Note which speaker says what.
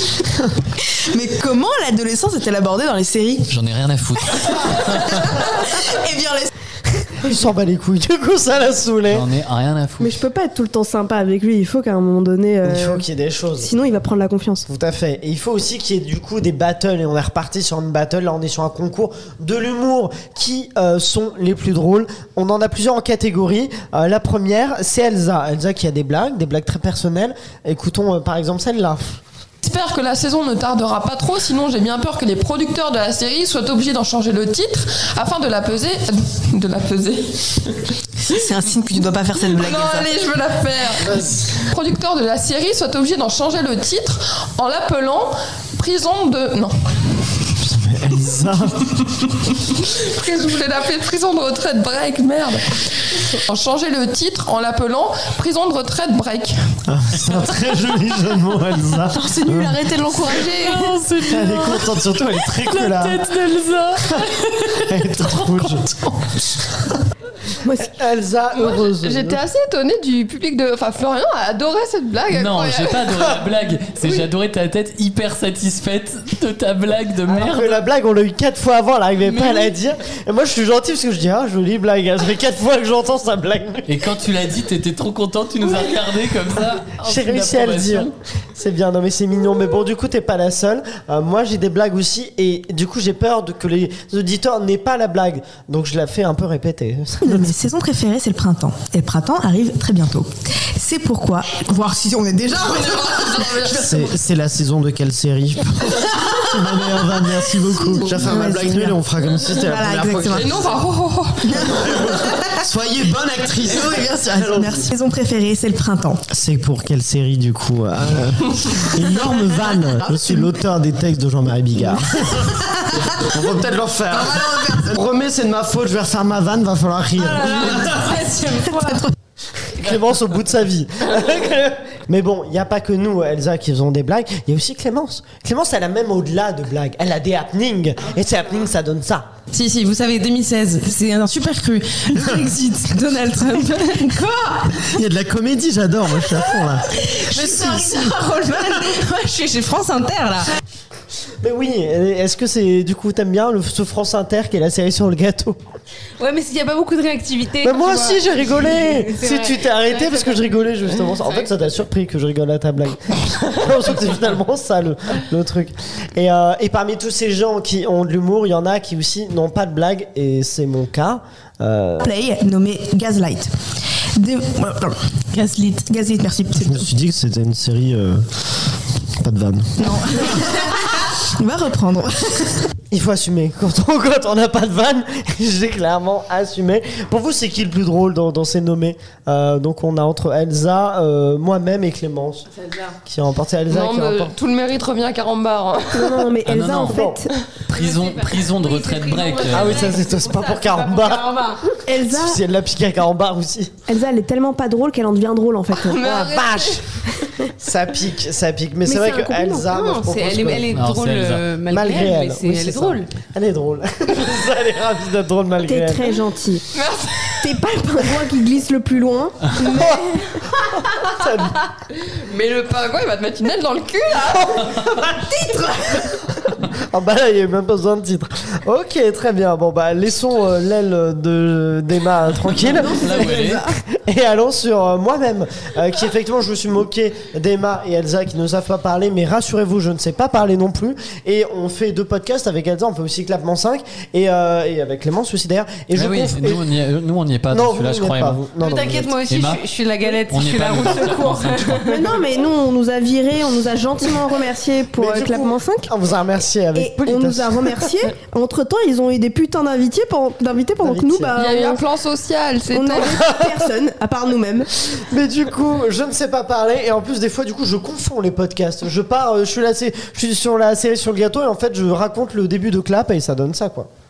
Speaker 1: Mais comment l'adolescence est-elle abordée dans les séries
Speaker 2: J'en ai rien à foutre.
Speaker 1: Eh bien, les...
Speaker 3: Il s'en bat les couilles. Du coup, ça l'a saoulé.
Speaker 2: J'en ai rien à foutre.
Speaker 4: Mais je peux pas être tout le temps sympa avec lui. Il faut qu'à un moment donné. euh,
Speaker 3: Il faut qu'il y ait des choses.
Speaker 4: Sinon, il va prendre la confiance.
Speaker 3: Tout à fait. Et il faut aussi qu'il y ait du coup des battles. Et on est reparti sur une battle. Là, on est sur un concours de l'humour qui euh, sont les plus drôles. On en a plusieurs en catégorie. Euh, la première, c'est Elsa. Elsa qui a des blagues, des blagues très personnelles. Écoutons euh, par exemple celle-là.
Speaker 5: J'espère que la saison ne tardera pas trop, sinon j'ai bien peur que les producteurs de la série soient obligés d'en changer le titre afin de la peser. De la peser.
Speaker 1: C'est un signe que tu dois pas faire cette blague.
Speaker 5: Non,
Speaker 1: Elsa.
Speaker 5: allez, je veux la faire. Les producteurs de la série soient obligés d'en changer le titre en l'appelant Prison de. Non.
Speaker 6: Elsa.
Speaker 5: Qu'est-ce que je voulais l'appeler Prison de retraite break, merde. En changer le titre en l'appelant Prison de retraite break.
Speaker 6: C'est un très joli jeu de mots, Elsa.
Speaker 1: Oh, C'est nul, arrêtez de l'encourager.
Speaker 6: Elle est contente, surtout, elle est très hein. colère.
Speaker 5: d'Elsa.
Speaker 6: Elle est trop rouge.
Speaker 3: Elsa, heureuse.
Speaker 5: J'étais assez étonnée du public de. Enfin, Florian a adoré cette blague.
Speaker 2: Non,
Speaker 5: incroyable.
Speaker 2: j'ai pas adoré la blague. C'est j'ai adoré ta tête hyper satisfaite de ta blague de
Speaker 3: Alors
Speaker 2: merde.
Speaker 3: que la blague, on l'a eu quatre fois avant, elle arrivait
Speaker 2: Mais
Speaker 3: pas à la
Speaker 2: oui.
Speaker 3: dire. Et moi, je suis gentil parce que je dis, ah, jolie blague. Ça fait quatre fois que j'entends sa blague.
Speaker 2: Et quand tu l'as dit, t'étais trop content, tu nous as regardé comme ça. en
Speaker 3: J'ai
Speaker 2: signe
Speaker 3: réussi à le
Speaker 2: d'approbation.
Speaker 3: dire. C'est bien, non mais c'est mignon. Mais bon, du coup, t'es pas la seule. Euh, moi, j'ai des blagues aussi, et du coup, j'ai peur de que les auditeurs n'aient pas la blague. Donc, je la fais un peu répéter.
Speaker 1: Une de mes saisons préférées, c'est le printemps. Et le printemps arrive très bientôt. C'est pourquoi, voir si on est déjà.
Speaker 6: C'est c'est la saison de quelle série Ma meilleure vanne, merci beaucoup. J'ai fait ma
Speaker 1: Ouais,
Speaker 6: blague
Speaker 1: c'est
Speaker 6: nulle et
Speaker 1: bien.
Speaker 6: on fera comme si c'était la
Speaker 1: Voilà,
Speaker 6: première fois. que
Speaker 1: exactement.
Speaker 5: Et non, enfin, oh, oh, oh.
Speaker 6: j'ai- Soyez bonne actrice.
Speaker 1: Merci. Saison préférée, c'est le printemps.
Speaker 6: C'est pour quelle série du coup Ah, euh, Énorme vanne. Je suis l'auteur des textes de Jean-Marie Bigard. on va peut-être l'en faire. Ah Promets, c'est de ma faute. Je vais refaire ma vanne. Va falloir rire.
Speaker 1: Ah,
Speaker 3: Clémence au bout de sa vie. Mais bon, il n'y a pas que nous, Elsa, qui faisons des blagues. Il y a aussi Clémence. Clémence, elle a même au-delà de blagues. Elle a des happenings. Et ces happenings, ça donne ça.
Speaker 7: Si, si, vous savez, 2016, c'est un super cru. Le Brexit, Donald Trump. Quoi
Speaker 6: Il y a de la comédie. J'adore. Moi, je suis à fond là.
Speaker 7: Je suis Rollman. Moi, je suis chez France Inter, là.
Speaker 3: Mais oui, est-ce que c'est, du coup, t'aimes bien le, ce France Inter qui est la série sur le gâteau
Speaker 8: Ouais, mais s'il n'y a pas beaucoup de réactivité.
Speaker 3: Mais moi
Speaker 8: tu vois.
Speaker 3: aussi j'ai rigolé
Speaker 8: C'est
Speaker 3: Si
Speaker 8: vrai.
Speaker 3: tu t'es
Speaker 8: C'est
Speaker 3: arrêté
Speaker 8: vrai,
Speaker 3: parce
Speaker 8: c'est
Speaker 3: que je
Speaker 8: vrai.
Speaker 3: rigolais justement. En fait ça t'a surpris que je rigole à ta blague. Sauf que c'est finalement ça le, le truc. Et, euh, et parmi tous ces gens qui ont de l'humour, il y en a qui aussi n'ont pas de blague et c'est mon cas. Euh,
Speaker 1: Play nommé Gaslight. Des- Gaslit. Gaslit, merci.
Speaker 6: Je me suis dit que c'était une série. euh, Pas de vanne.
Speaker 1: On va reprendre.
Speaker 3: il faut assumer. Quand on quand on n'a pas de vanne, j'ai clairement assumé. Pour vous c'est qui le plus drôle dans, dans ces nommés Euh, Donc on a entre Elsa, euh, moi-même et Clémence
Speaker 8: C'est bizarre.
Speaker 3: qui a remporté Elsa.
Speaker 5: Non,
Speaker 3: qui a
Speaker 5: mais
Speaker 3: remporté-
Speaker 5: tout le mérite revient à Carambar.
Speaker 4: Non, non, non, mais
Speaker 2: Ah, non,
Speaker 4: Elsa,
Speaker 2: non.
Speaker 4: en fait,
Speaker 2: Prison, prison de
Speaker 8: Oui, c'est
Speaker 2: retraite
Speaker 8: prison de
Speaker 2: break. euh,
Speaker 8: retraite
Speaker 3: Ah oui
Speaker 8: break.
Speaker 3: ça c'est c'est pas pour Caramba.
Speaker 8: Caramba.
Speaker 4: Elsa,
Speaker 3: Si elle l'a piqué à carambar aussi.
Speaker 4: Elsa, elle est tellement pas drôle qu'elle en devient drôle en fait.
Speaker 5: Mais arrête.
Speaker 3: Ça pique, ça pique. Mais,
Speaker 4: Mais
Speaker 3: c'est vrai
Speaker 4: c'est un
Speaker 3: que
Speaker 4: compliment.
Speaker 3: Elsa, moi, je
Speaker 8: Non,
Speaker 3: propose
Speaker 8: c'est- elle
Speaker 3: que-
Speaker 8: est, elle est
Speaker 2: Non,
Speaker 8: drôle
Speaker 2: c'est Elsa.
Speaker 8: euh, malgré,
Speaker 3: malgré
Speaker 8: elle,
Speaker 3: elle.
Speaker 8: mais c'est-
Speaker 3: oui,
Speaker 8: elle
Speaker 3: c'est
Speaker 8: est
Speaker 3: ça.
Speaker 8: drôle.
Speaker 3: Elle est drôle. Ça, elle est ravie d'être drôle malgré
Speaker 4: T'es
Speaker 3: elle.
Speaker 4: très gentil.
Speaker 5: Merci.
Speaker 4: T'es pas le pingouin qui glisse le plus loin.
Speaker 5: Mais le pingouin, il va te mettre une aile dans le cul, là.
Speaker 3: Ah bah là, il n'y a eu même pas besoin de titre. Ok, très bien. Bon bah, laissons euh, l'aile de d'Emma euh, tranquille.
Speaker 2: Là où elle est.
Speaker 3: Et allons sur euh, moi-même, euh, qui effectivement, je me suis moqué d'Emma et Elsa qui ne savent pas parler, mais rassurez-vous, je ne sais pas parler non plus. Et on fait deux podcasts avec Elsa, on fait aussi Clapement 5 et, euh, et avec Clémence aussi d'ailleurs. Et je
Speaker 2: Ah oui,
Speaker 3: conf-
Speaker 2: nous, on y est- nous, on n'y est pas
Speaker 3: non,
Speaker 2: dans celui-là,
Speaker 3: vous
Speaker 2: je
Speaker 3: n'êtes
Speaker 2: crois.
Speaker 3: pas,
Speaker 2: Emma.
Speaker 3: vous. Non, non, vous
Speaker 8: T'inquiète,
Speaker 3: n'êtes-
Speaker 8: moi aussi,
Speaker 2: Emma,
Speaker 8: je, je suis la galette,
Speaker 2: on
Speaker 8: je
Speaker 2: n'est
Speaker 8: suis
Speaker 2: pas
Speaker 8: la roue
Speaker 2: dans
Speaker 8: de
Speaker 2: le
Speaker 8: secours.
Speaker 4: Mais non, mais nous, on nous a virés, on nous a gentiment remerciés pour
Speaker 3: Mais
Speaker 4: euh,
Speaker 3: du coup,
Speaker 4: Clapement 5.
Speaker 3: On vous a remercié
Speaker 4: Et
Speaker 3: avec
Speaker 4: on
Speaker 3: politesse.
Speaker 4: nous a remerciés. Entre temps, ils ont eu des putains d'invités pendant, d'invités pendant que nous, bah,
Speaker 5: Il y a eu un plan social, c'est
Speaker 4: on
Speaker 5: tout.
Speaker 4: n'avait personne à part nous-mêmes.
Speaker 3: Mais du coup, je ne sais pas parler et en plus des fois, du coup, je confonds les podcasts. Je pars, euh, je suis là, c'est- je suis sur la série sur le gâteau et en fait, je raconte le début de clap et ça donne ça quoi.